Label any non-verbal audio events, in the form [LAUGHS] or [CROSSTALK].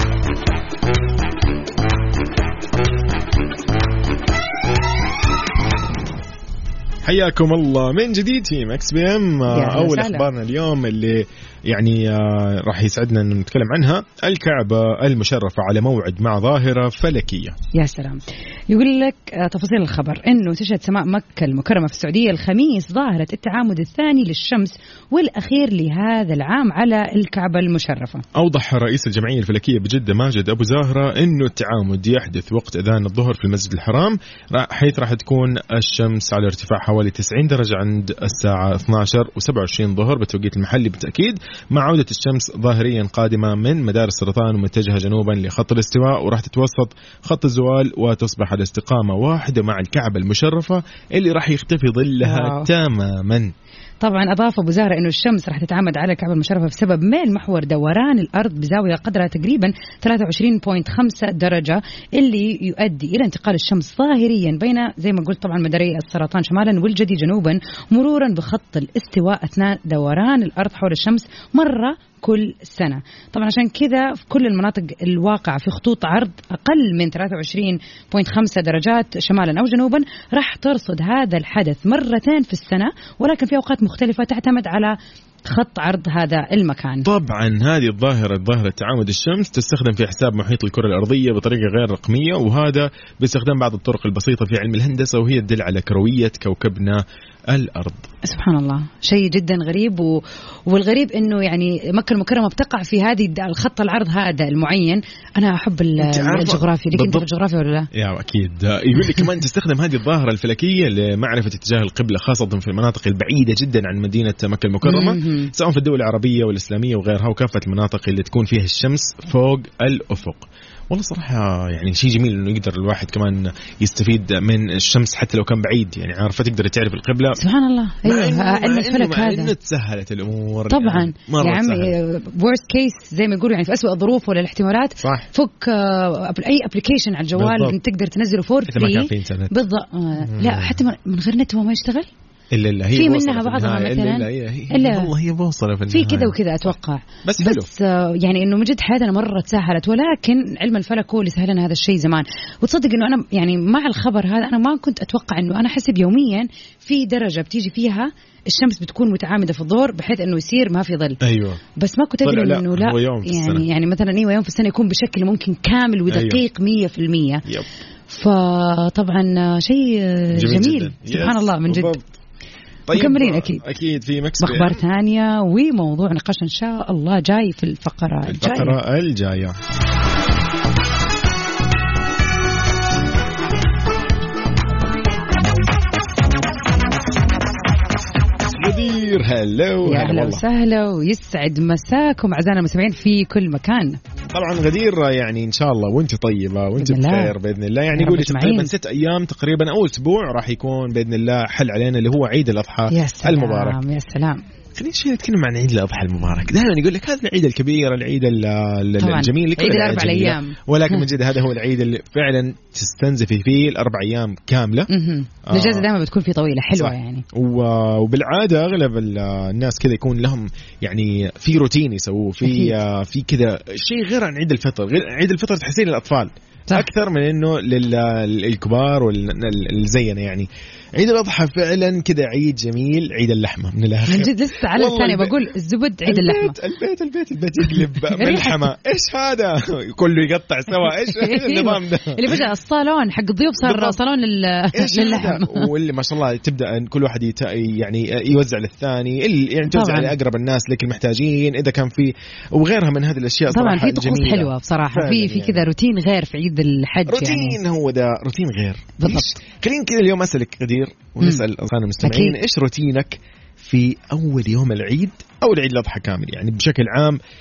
حياكم الله من جديد في مكس بي ام يا هلا اول وسهلا. اخبارنا آه، اليوم اللي يعني آه، راح يسعدنا انه نتكلم عنها الكعبه المشرفه على موعد مع ظاهره فلكيه يا سلام يقول لك آه، تفاصيل الخبر انه تشهد سماء مكه المكرمه في السعوديه الخميس ظاهره التعامد الثاني للشمس والاخير لهذا العام على الكعبه المشرفه أوضح رئيس الجمعية الفلكية بجدة ماجد أبو زهرة أنه التعامد يحدث وقت أذان الظهر في المسجد الحرام را- حيث راح تكون الشمس على ارتفاع حوالي 90 درجة عند الساعة 12 و27 ظهر بالتوقيت المحلي بالتأكيد مع عودة الشمس ظاهريا قادمة من مدار السرطان ومتجهة جنوبا لخط الاستواء وراح تتوسط خط الزوال وتصبح الاستقامة واحدة مع الكعبة المشرفة اللي راح يختفي ظلها واو. تماما طبعا اضاف ابو زهره انه الشمس راح تتعامد على الكعبه المشرفه بسبب ميل محور دوران الارض بزاويه قدرها تقريبا 23.5 درجه اللي يؤدي الى انتقال الشمس ظاهريا بين زي ما قلت طبعا مداري السرطان شمالا والجدي جنوبا مرورا بخط الاستواء اثناء دوران الارض حول الشمس مره كل سنه طبعا عشان كذا في كل المناطق الواقعه في خطوط عرض اقل من 23.5 درجات شمالا او جنوبا راح ترصد هذا الحدث مرتين في السنه ولكن في اوقات مختلفه تعتمد على خط عرض هذا المكان طبعا هذه الظاهرة ظاهرة تعامد الشمس تستخدم في حساب محيط الكرة الأرضية بطريقة غير رقمية وهذا باستخدام بعض الطرق البسيطة في علم الهندسة وهي تدل على كروية كوكبنا الارض سبحان الله شيء جدا غريب و... والغريب انه يعني مكه المكرمه بتقع في هذه الد- الخط العرض هذا المعين انا احب ال- أنت عارفة الجغرافيا لكن انت في بالضبط. الجغرافيا ولا لا يا اكيد يقول لي كمان تستخدم هذه الظاهره الفلكيه لمعرفه اتجاه القبله خاصه في المناطق البعيده جدا عن مدينه مكه المكرمه مهم. سواء في الدول العربيه والاسلاميه وغيرها وكافه المناطق اللي تكون فيها الشمس فوق الافق والله صراحة يعني شيء جميل انه يقدر الواحد كمان يستفيد من الشمس حتى لو كان بعيد يعني عارفة تقدر تعرف القبلة سبحان الله مع إنه- ايوه مع علم إنه- الفلك مع إنه هذا تسهلت الامور طبعا يعني مرة يا عمي تسهلت. ورست كيس زي ما يقولوا يعني في اسوء الظروف ولا الاحتمالات صح فك آه، أبل- اي ابلكيشن على الجوال بالضبط. إن تقدر تنزله فور اذا ما كان فري في انترنت بالضبط آه، لا حتى من- من غير نت هو ما يشتغل الا الا هي في بوصلة منها في بعضها النهاية. إلا- مثلاً. إلا هي- هي- إلا- والله هي بوصلة في في النهاية كذا وكذا اتوقع بس حلو بس آه، يعني انه من جد هذا مره تسهلت ولكن علم الفلك هو اللي سهل لنا هذا الشيء زمان وتصدق انه انا يعني مع الخبر هذا انا ما كنت اتوقع انه انا حسب يوميا في درجه بتيجي فيها الشمس بتكون متعامده في الظهر بحيث انه يصير ما في ظل ايوه بس ما كنت طلع ادري لا، انه لا هو يوم في يعني السنة. أيوه. يعني مثلا ايوه يوم في السنه يكون بشكل ممكن كامل ودقيق 100% يب فطبعا آه، شيء آه، جميل, جميل. جداً. سبحان Yes. الله من جد بالضبط. طيب مكملين أكيد. اكيد في مكس باخبار ثانيه وموضوع نقاش ان شاء الله جاي في الفقره الجايه الفقرة الجاية مدير هلو هلا يا اهلا يعني والله وسهلا ويسعد مساكم اعزائنا المستمعين في كل مكان طبعا غدير يعني ان شاء الله وانت طيبه وانت بإذن الله. بخير باذن الله يعني يا رب قولي أجمعين. تقريبا ست ايام تقريبا او اسبوع راح يكون باذن الله حل علينا اللي هو عيد الاضحى يا سلام المبارك يا سلام خلينا شوي نتكلم عن عيد الاضحى المبارك دائما يقول لك هذا العيد الكبير العيد ال- ال- طبعاً. الجميل لكل عيد الأعياد الأربع جميلة. الأيام. ولكن [LAUGHS] من جد هذا هو العيد اللي فعلا تستنزفي فيه الاربع ايام كامله مهم. آه. الاجازه دائما بتكون في طويله حلوه صح. يعني و- وبالعاده اغلب ال- الناس كذا يكون لهم يعني في روتين يسووه في أكيد. آه، في كذا شيء غير عن عيد الفطر غير عيد الفطر تحسين للاطفال صح. اكثر من انه للكبار واللي زينا يعني عيد الاضحى فعلا كذا عيد جميل عيد اللحمه من الاخر من جد لسه على والله الثانيه الب- بقول الزبد عيد اللحمه البيت البيت البيت, البيت يقلب ملحمه ايش هذا كله يقطع سوا [LAUGHS] ايش النظام ده اللي فجاه الصالون حق الضيوف صار بالضبط. صالون لل- [LAUGHS] ايش للحم هذا؟ واللي ما شاء الله تبدا أن كل واحد يت... يعني يوزع للثاني اللي يعني توزع طبعاً. لاقرب الناس لك المحتاجين اذا كان في وغيرها من هذه الاشياء طبعا صراحة في طقوس جميلة. حلوه بصراحه فعلاً في في يعني. كذا روتين غير في عيد الحج روتين يعني هو ده روتين غير بالضبط. إيش- خلينا كذا اليوم اسالك غدير ونسال اصحابنا المستمعين أكيد. ايش روتينك في اول يوم العيد او العيد الاضحى كامل يعني بشكل عام